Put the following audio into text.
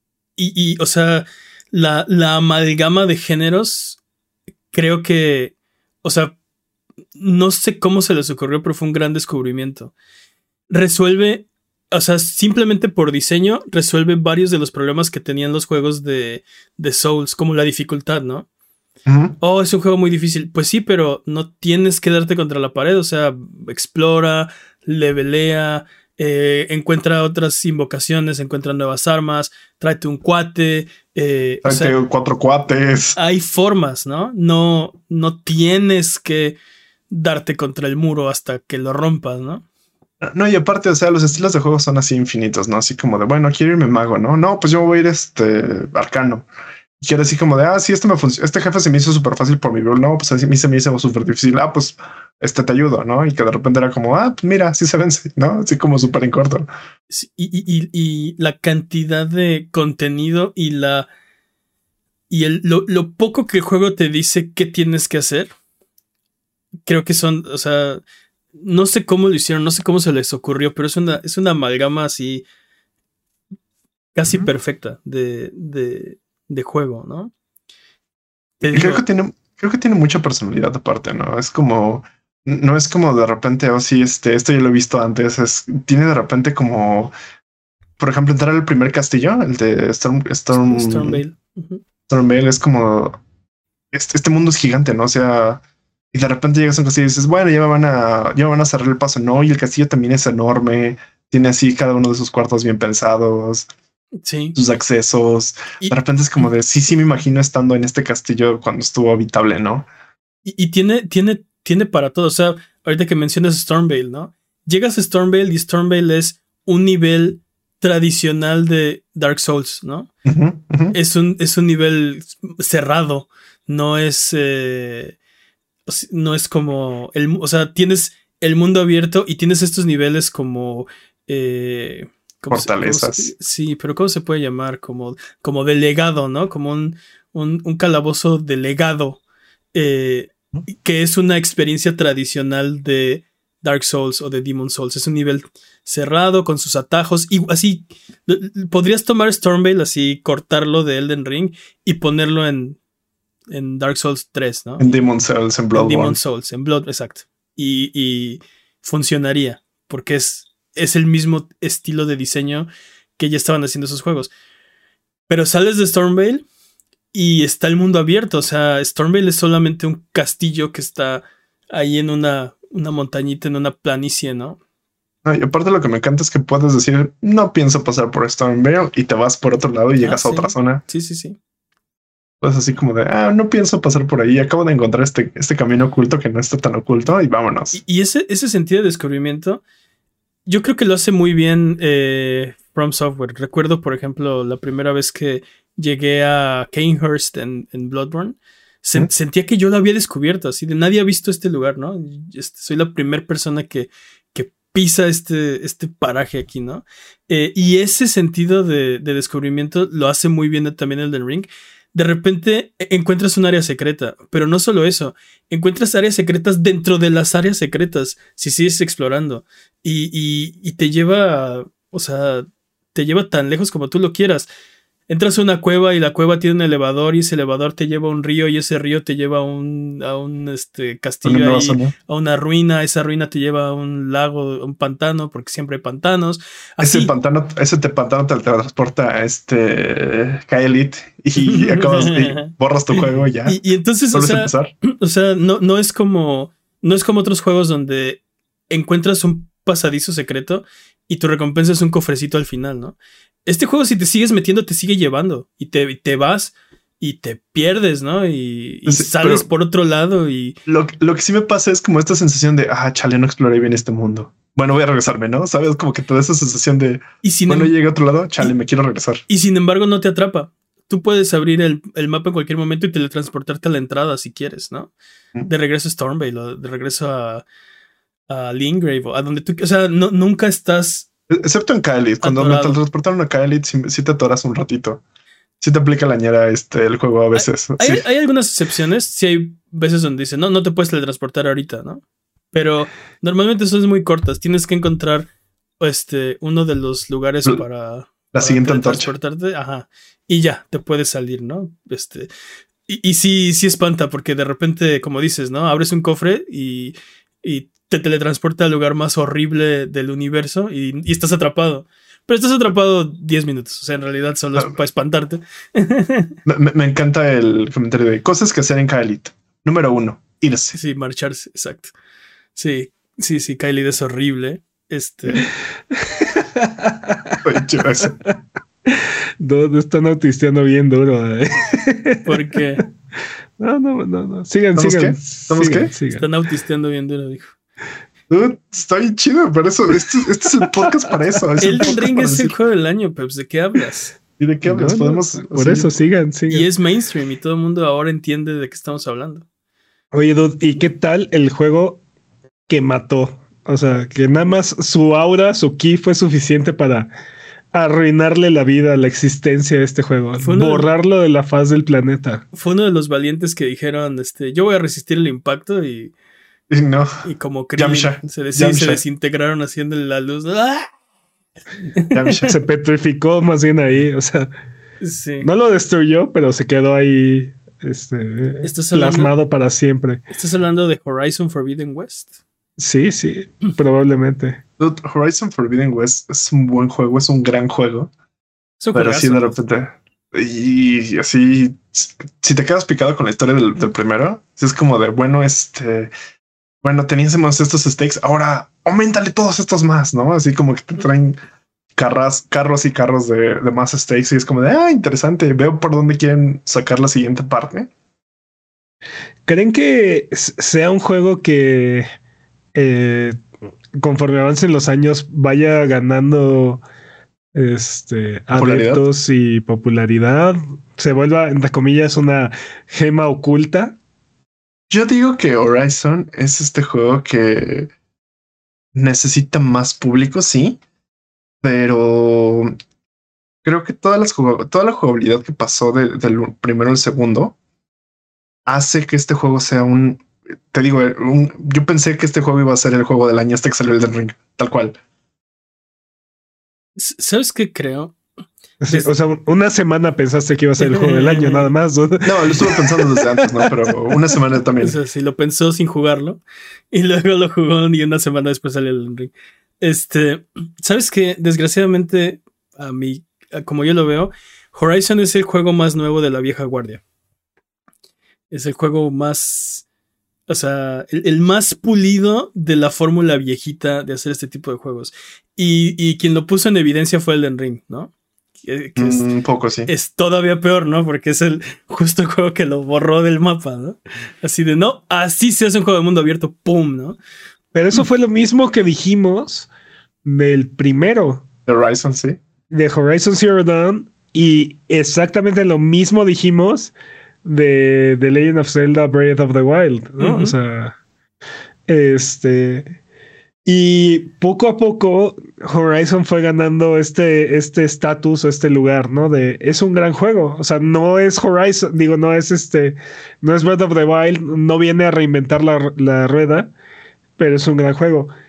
y, y, o sea, la, la amalgama de géneros creo que, o sea, no sé cómo se les ocurrió, pero fue un gran descubrimiento. Resuelve, o sea, simplemente por diseño, resuelve varios de los problemas que tenían los juegos de, de Souls, como la dificultad, ¿no? Oh, es un juego muy difícil. Pues sí, pero no tienes que darte contra la pared, o sea, explora, levelea, eh, encuentra otras invocaciones, encuentra nuevas armas, tráete un cuate. Eh, tráete cuatro cuates. Hay formas, ¿no? No, no tienes que darte contra el muro hasta que lo rompas, ¿no? No, y aparte, o sea, los estilos de juego son así infinitos, ¿no? Así como de, bueno, quiero irme mago, ¿no? No, pues yo voy a ir este arcano. Y era así como de, ah, sí, esto me funciona. Este jefe se me hizo súper fácil por mi build. No, pues así se me hizo súper difícil. Ah, pues este te ayudo, ¿no? Y que de repente era como, ah, pues mira, sí se vence, ¿no? Así como súper en corto. y, y, y, la cantidad de contenido y la y el, lo, lo, poco que el juego te dice qué tienes que hacer, creo que son, o sea, no sé cómo lo hicieron, no sé cómo se les ocurrió, pero es una, es una amalgama así casi perfecta de, de, de, juego, ¿no? creo, que tiene, creo que tiene mucha personalidad aparte, ¿no? Es como, no es como de repente, oh sí, este, esto yo lo he visto antes, es, tiene de repente como, por ejemplo, entrar al primer castillo, el de Storm, Storm, Stormvale. Stormvale es como, este, este mundo es gigante, ¿no? O sea, y de repente llegas a un castillo y dices, bueno, ya me van a, ya van a cerrar el paso. No, y el castillo también es enorme. Tiene así cada uno de sus cuartos bien pensados. Sí. Sus accesos. de repente es como de sí, sí me imagino estando en este castillo cuando estuvo habitable, ¿no? Y, tiene, tiene, tiene para todo. O sea, ahorita que mencionas Stormvale, ¿no? Llegas a Stormvale y Stormvale es un nivel tradicional de Dark Souls, ¿no? Es, un, es un nivel cerrado. No es. Eh, no es como el, o sea, tienes el mundo abierto y tienes estos niveles como eh, fortalezas. sí, pero ¿cómo se puede llamar? Como, como delegado, ¿no? Como un, un, un calabozo delegado, eh, que es una experiencia tradicional de Dark Souls o de Demon Souls. Es un nivel cerrado con sus atajos y así podrías tomar Stormvale así cortarlo de Elden Ring y ponerlo en en Dark Souls 3, ¿no? En Demon Souls, en Blood. En Demon Souls, en Blood, exacto. Y, funcionaría, porque es, es el mismo estilo de diseño que ya estaban haciendo esos juegos. Pero sales de Stormvale y está el mundo abierto. O sea, Stormvale es solamente un castillo que está ahí en una, una montañita, en una planicie, ¿no? y aparte lo que me encanta es que puedes decir, no pienso pasar por Stormvale y te vas por otro lado y llegas ah, a otra zona. Sí, sí, sí. Pues así como de, ah, no pienso pasar por ahí, acabo de encontrar este, este camino oculto que no está tan oculto y vámonos. Y, ese, ese sentido de descubrimiento, yo creo que lo hace muy bien eh, From Software. Recuerdo, por ejemplo, la primera vez que llegué a Kanehurst en, en Bloodborne, sentía que yo lo había descubierto, así de nadie ha visto este lugar, ¿no? Este, soy la primera persona que, que pisa este, este paraje aquí, ¿no? Eh, y ese sentido de, de, descubrimiento lo hace muy bien también el del Ring de repente e, encuentras un área secreta, pero no solo eso, encuentras áreas secretas dentro de las áreas secretas, si sigues explorando, y, y, y te lleva, o sea, te lleva tan lejos como tú lo quieras entras a una cueva y la cueva tiene un elevador y ese elevador te lleva a un río y ese río te lleva a un, a un este, castillo ahí, a una ruina, esa ruina te lleva a un lago, un pantano, porque siempre hay pantanos. Ese pantano, ese te pantano te transporta a este Kaelit y acabas de borras tu juego ya. Y, entonces, o sea, o sea, no, no es como, no es como otros juegos donde encuentras un pasadizo secreto y tu recompensa es un cofrecito al final, ¿no? Este juego, si te sigues metiendo, te sigue llevando y te, te vas y te pierdes, ¿no? Y, sales por otro lado y... Lo, que sí me pasa es como esta sensación de, ah, chale, no exploré bien este mundo. Bueno, voy a regresarme, ¿no? Sabes, como que toda esa sensación de, y bueno, em- llegué a otro lado, chale, me quiero regresar. Y sin embargo, no te atrapa. Tú puedes abrir el, mapa en cualquier momento y teletransportarte a la entrada si quieres, ¿no? De regreso a Stormvale o de regreso a, a Lingrave o a donde tú... O sea, no, nunca estás Excepto en Kaelit. Cuando me transportaron a Kaelit, sí, te atoras un ratito. Sí te aplica la ñera este, el juego a veces. Hay, algunas excepciones. Sí hay veces donde dice, no, no te puedes teletransportar ahorita, ¿no? Pero normalmente son muy cortas. Tienes que encontrar este, uno de los lugares para... La siguiente antorcha. Ajá. Y ya, te puedes salir, ¿no? Este... Y, y sí, sí espanta porque de repente, como dices, ¿no? Abres un cofre y, y te teletransporta al lugar más horrible del universo y, estás atrapado. Pero estás atrapado 10 minutos. O sea, en realidad solo es ah. para espantarte. me, encanta el comentario de cosas que hacer en Kaelit. Número uno, irse. Sí, marcharse, exacto. Sí, sí, sí, Kaelit es horrible. Este. Dos están autisteando bien duro. ¿eh? ¿Por qué? No, no, no, no. Sigan, sigan. Qué? ¿Estamos qué? Están autisteando bien duro, dijo. Está bien chido, por eso. Este, este, es el podcast para eso. el Ring es el juego del año, Peps. ¿De qué hablas? ¿Y de qué hablas? Podemos. por eso, sigan, sigan. Y es mainstream y todo el mundo ahora entiende de qué estamos hablando. Oye, Dude, ¿y qué tal el juego que mató? O sea, que nada más su aura, su ki fue suficiente para arruinarle la vida, la existencia de este juego, borrarlo de la faz del planeta. Fue uno de los valientes que dijeron, este, yo voy a resistir el impacto y no. Y como Krillin se, se, desintegraron haciendo la luz. ¡Ah! se petrificó más bien ahí, o sea, no lo destruyó, pero se quedó ahí este, plasmado para siempre. ¿Estás hablando de Horizon Forbidden West? Sí, sí, probablemente. Horizon Forbidden West es un buen juego, es un gran juego. pero sí, de repente. Y así, si te quedas picado con la historia del, del primero, es como de bueno, este bueno, teníamos estos stakes, ahora aumentale todos estos más, ¿no? Así como que te traen carras, carros y carros de, más stakes y es como de, ah, interesante, veo por dónde quieren sacar la siguiente parte. ¿Creen que sea un juego que eh, conforme avancen los años vaya ganando este, adeptos y popularidad? ¿Se vuelva, entre comillas, una gema oculta? Yo digo que Horizon es este juego que necesita más público, sí, pero creo que toda, la jugabilidad que pasó del primero al segundo hace que este juego sea un. Te digo, yo pensé que este juego iba a ser el juego del año hasta que salió el del ring, tal cual. ¿Sabes qué creo? O sea, una semana pensaste que iba a ser el juego del año, nada más. No, lo estuve pensando desde antes, ¿no? Pero una semana también. O sí, lo pensó sin jugarlo. Y luego lo jugó y una semana después salió el ring. Este, ¿sabes que Desgraciadamente, a mí, como yo lo veo, Horizon es el juego más nuevo de la vieja guardia. Es el juego más. O sea, el, más pulido de la fórmula viejita de hacer este tipo de juegos. Y, y quien lo puso en evidencia fue el Ring, ¿no? Es, un poco sí. Es todavía peor, ¿no? Porque es el justo el juego que lo borró del mapa, ¿no? Así de no, así se hace un juego de mundo abierto, ¡pum! ¿no? Pero eso fue lo mismo que dijimos del primero. De Horizon, sí. De Horizon Zero Dawn. Y exactamente lo mismo dijimos de The Legend of Zelda Breath of the Wild, ¿no? O sea, este. Y poco a poco Horizon fue ganando este este estatus o este lugar, ¿no? De es un gran juego, o sea, no es Horizon, digo, no es este, no es Breath of the Wild, no viene a reinventar la, la rueda, pero es un gran juego.